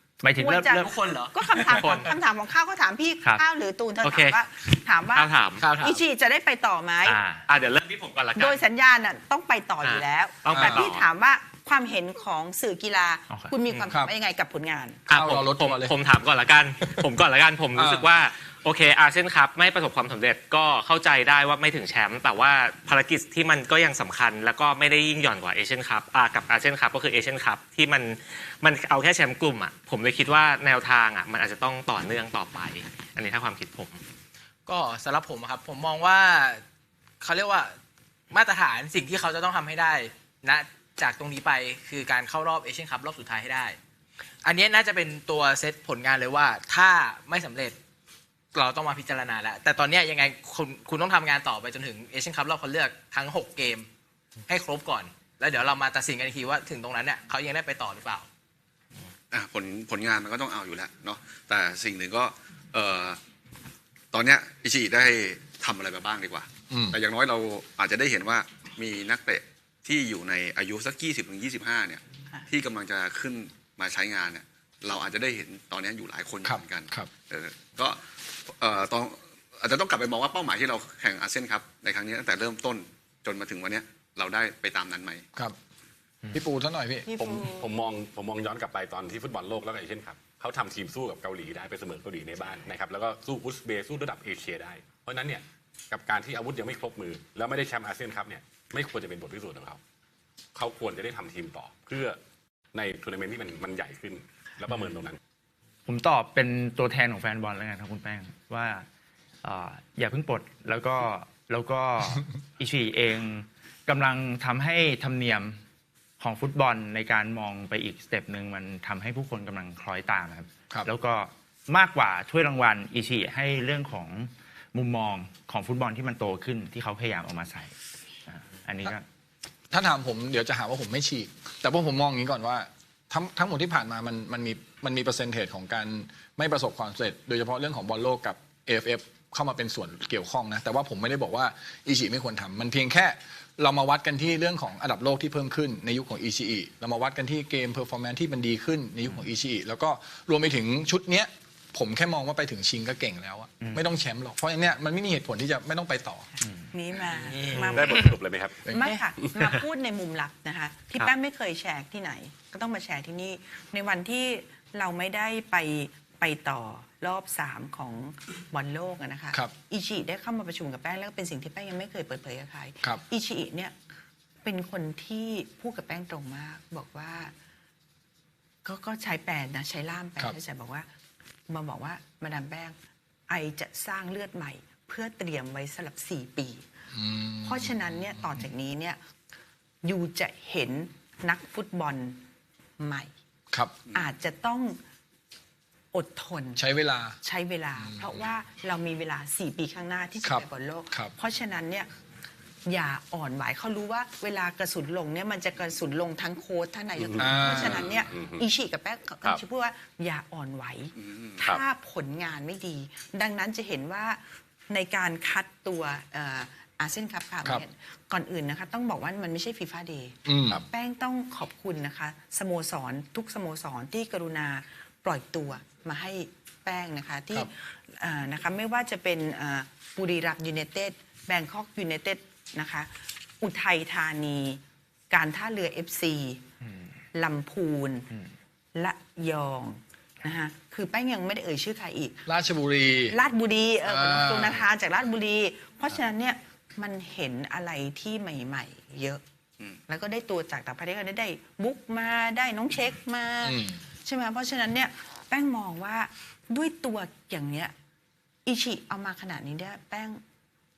หมายถึงเริ่มควรจะเริ่มทุกคนเหรอ ก็คำถามของคนคำถามของข้าวก็ถามพี่ครับข้าวหรือตูนเธอโอเคถามว่าถามว่าข้าวถามข้าวถามอิชิจะได้ไปต่อไหมอ่าอะเดี๋ยวเริ่มที่ผมก่อนละกัน โดยสัญญาณน่ะต้องไปต่ออยู่แล้วต้องไปแต่ต่อพี่ถามว่า ความเห็นของสื่อกีฬา โอเค คุณมีความครัเห็นบว่ายังไงกับผลงาน อะเอาผมเราลดผมตัวเลย ผมถามก่อนละกัน ผมก่อนละกันผมรู้สึกว่าโอเคอาเซียนคัพไม่ประสบความสำเร็จก็เข้าใจได้ว่าไม่ถึงแชมป์แต่ว่าภารกิจที่มันก็ยังสำคัญ แล้วก็ไม่ได้ยิ่งหย่อนกว่าเอเชียนคัพอะกับอาเซียนคัพก็คือเอเชียนคัพที่มันมันเอาแค่แชมป์กลุ่มอะผมเลยคิดว่าแนวทางอะมันอาจจะต้องต่อเนื่องต่อไป อันนี้ถ้าความคิดผม ก็สำหรับผมอะครับผมมองว่าเขาเรียกว่ามาตรฐานสิ่งที่เขาจะต้องทำให้ได้นะ จากตรงนี้ไปคือการเข้ารอบเอเชียนคัพรอบสุดท้ายให้ได้ อันเนี้ยน่าจะเป็นตัวเซตผลงานเลยว่า ถ้าไม่สำเร็จเราต้องมาพิจารณาแล้ว แต่ตอนเนี้ยยังไงคุณคุณต้องทำงานต่อไปจนถึงเอเชียนคัพรอบคัดเลือกทั้ง 6 เกมให้ครบก่อน แล้วเดี๋ยวเรามาตัดสินกันอีกทีว่าถึงตรงนั้นเนี่ยเขายังได้ไปต่อหรือเปล่าอะผลผลงานมันก็ต้องเอาอยู่แล้วเนาะแต่สิ่งหนึ่งก็เอ่อตอนเนี้ยอิชิได้ทำอะไรมาบ้างดีกว่าอืมแต่อย่างน้อยเราอาจจะได้เห็นว่ามีนักเตะ ที่อยู่ในอายุสัก 20ถึง25 เนี่ยค่ะที่กำลังจะขึ้นมาใช้งานเนี่ย เราอาจจะได้เห็นตอนเนี้ยอยู่หลายคนอยู่เหมือนกันครับเออก็เอ่อต้องอาจจะต้องกลับไปมองว่าเป้าหมายที่เราแข่งอาเซียนครับในครั้งนี้ตั้งแต่เริ่มต้นจนมาถึงวันเนี้ยเราได้ไปตามนั้นไหมครับพี่ปูท่าหน่อยพี่พี่ผมฟูผมมองผมมองย้อนกลับไปตอนที่ฟุตบอลโลกแล้วก็เอเชียนคัพเขาทำทีมสู้กับเกาหลีได้ไปเสมอเกาหลีในบ้านนะครับแล้วก็สู้อุซเบย์สู้ระดับเอเชียได้ เพราะฉะนั้นเนี่ยกับการที่อาวุธยังไม่ครบมือ แล้วไม่ได้แชมป์อาเซียนคัพเนี่ย ไม่ควรจะเป็นบทพิสูจน์ของเขา เขาควรจะได้ทำทีมต่อ เพื่อในทัวร์นาเมนต์ที่มันมันใหญ่ขึ้น แล้วประเมินตรงนั้น ผมตอบเป็นตัวแทนของแฟนบอลแล้วกันครับคุณแป้งว่าเอ่ออย่าเพิ่งปลดแล้วก็แล้วก็อิชิเองกำลังทำให้ธรรมเนียมของฟุตบอลในการมองไปอีกสเต็ปหนึ่งมันทำให้ผู้คนกำลังคล้อยตามครับครับแล้วก็มากกว่าถ้วยรางวัลอิชิให้เรื่องของมุมมองของฟุตบอลที่มันโตขึ้นที่เขาพยายามเอามาใส่ อันนี้ก็ ถ้าถามผมเดี๋ยวจะหาว่าผมไม่ฉีก แต่พว่าผมมองอย่างนี้ก่อนว่า ทั้งทั้งหมดที่ผ่านมามันมันมีมันมีเปอร์เซ็นต์เทของการไม่ประสบความสำเร็จ โดยเฉพาะเรื่องของบอลโลกกับ AFF เข้ามาเป็นส่วนเกี่ยวข้องนะ แต่ว่าผมไม่ได้บอกว่าอิชิไม่ควรทำมันเพียงแค่เรามาวัดกันที่เรื่องของอันดับโลกที่เพิ่มขึ้นในยุคของอิชิเรามาวัดกันที่เกมเพอร์ฟอร์แมนที่มันดีขึ้นในยุคของอิชิแล้วก็รวมไปถึงชุดเนี้ย ผมแค่มองว่าไปถึงชิงก็เก่งแล้วอะไม่ต้องแชมป์หรอกเพราะอย่างเนี้ยมันไม่มีเหตุผลที่จะไม่ต้องไปต่อ นี้มานี่มาได้บทสรุปเลยไหมครับ ไม่ค่ะ มาพูดในมุมลับนะคะ ที่ครับแป้งไม่เคยแชร์ที่ไหน ก็ต้องมาแชร์ที่นี่ ในวันที่เราไม่ได้ไปไปต่อรอบสามของบอลโลกอะนะคะครับอิชิได้เข้ามาประชุมกับแป้งแล้วก็เป็นสิ่งที่แป้งยังไม่เคยเปิดเผยกับใครครับ อิชิเนี่ยไปเป็นคนที่พูดกับแป้งตรงมาก บอกว่า ก็ก็ใช้แปลนะใช้ล่ามแปลครับ ใช้บอกว่า มาบอกว่ามาดามแป้งไอจะสร้างเลือดใหม่ เพื่อเตรียมไว้สำหรับสี่ปีอืมเพราะฉะนั้นเนี่ยต่อจากนี้เนี่ยยูจะเห็นนักฟุตบอลใหม่ ครับอาจจะต้องอดทนใช้เวลาใช้เวลา เพราะว่าเรามีเวลา 4 ปีข้างหน้าที่จะครับไปบอลโลกครับเพราะฉะนั้นเนี่ย อย่าอ่อนไหวเขารู้ว่าเวลากระสุนลงเนี่ยมันจะกระสุนลงทั้งโค้ชทั้งนายกอ่าเพราะฉะนั้นเนี่ยอืมอิชิกับแป๊กครับอิชิพูดว่าอย่าอ่อนไหวครับ ถ้าผลงานไม่ดี ดังนั้นจะเห็นว่าในการคัดตัวเอ่ออาเซียนคัพค่ะครับ ก่อนอื่นนะคะ ต้องบอกว่ามันไม่ใช่ฟีฟ่าเดย์ อืม แป้งต้องขอบคุณนะคะ สโมสรทุกสโมสรที่กรุณาปล่อยตัวมาให้แป้งนะคะที่ครับ เอ่อนะคะไม่ว่าจะเป็นเอ่อบุรีรัมย์ยูไนเต็ดแบงคอกยูไนเต็ด นะคะ อุทัยธานี การท่าเรือ FC ลำพูนละยองนะคะคือแป้งยังไม่ได้เอ่ยชื่อใครอีก ราชบุรีลาดบุรีเอออ่าตรงนาทาจากลาดบุรี เพราะฉะนั้นเนี่ยมันเห็นอะไรที่ใหม่ ๆ เยอะอืมแล้วก็ได้ตัวจากต่างประเทศก็ได้ได้บุ๊กมาได้น้องเช็คมาอืมใช่ไหมเพราะฉะนั้นเนี่ยแป้งมองว่าด้วยตัวอย่างเนี้ยอิชิเอามาขนาดนี้เนี่ยแป้ง